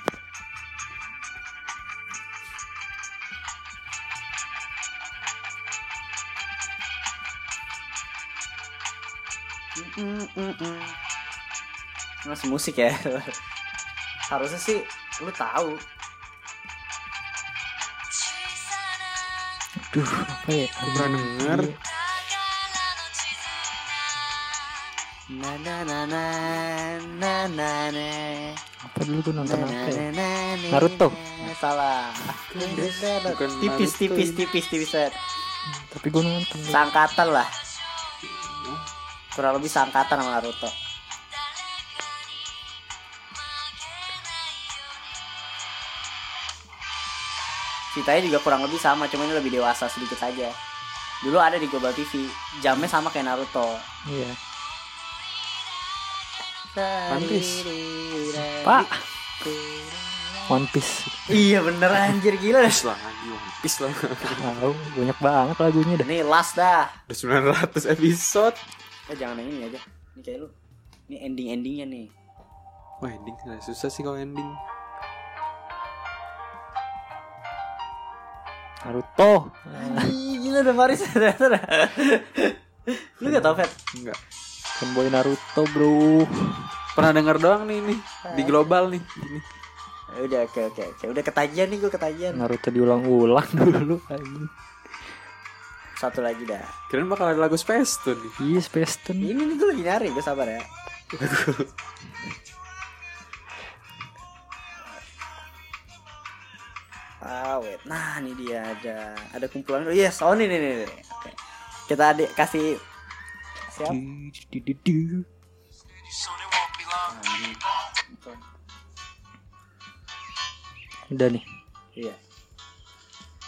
Masih musik ya. Harusnya sih lu tahu. Duh, apa ya? Aku pernah denger. Na na na na na na na. Apa dulu gue nonton Na, apa ya? na, na, Naruto. na. Salah. Tipis tipis tipis tipis set. Tapi gue nonton. Sangkatan lah. Kurang lebih sangkatan sama Naruto. Ceritanya juga kurang lebih sama, cuma ini lebih dewasa sedikit aja. Dulu ada di Global TV, jamnya sama kayak Naruto. Iya. One Piece. Pak. One Piece. Iya bener anjir gila lagi One Piece lah Tahu, banyak banget lagunya dah. Ini last dah. Udah 900 episode Eh jangan yang ini aja. Ini kayak lu. Ini ending-endingnya nih. Wah ending susah sih kalau ending Naruto. Ih, gila udah Maris. Lu gak tau Fet? Enggak Fanboy Naruto, Bro. Pernah denger doang nih nih Di global nih Ini Udah oke oke oke. Udah ketagihan nih gue ketagihan. Naruto diulang-ulang dulu anjing. Satu lagi dah. Kirain bakal ada lagu Space Tune nih Iya, Space Tune. Ini nih gue lagi nyari, gue sabar ya. Ah, wait. Nah, ini dia ada ada kumpulan. Oh, yes, oh ini nih nih. nih. Oke. Kita adik kasih siap. Udah nih. Iya.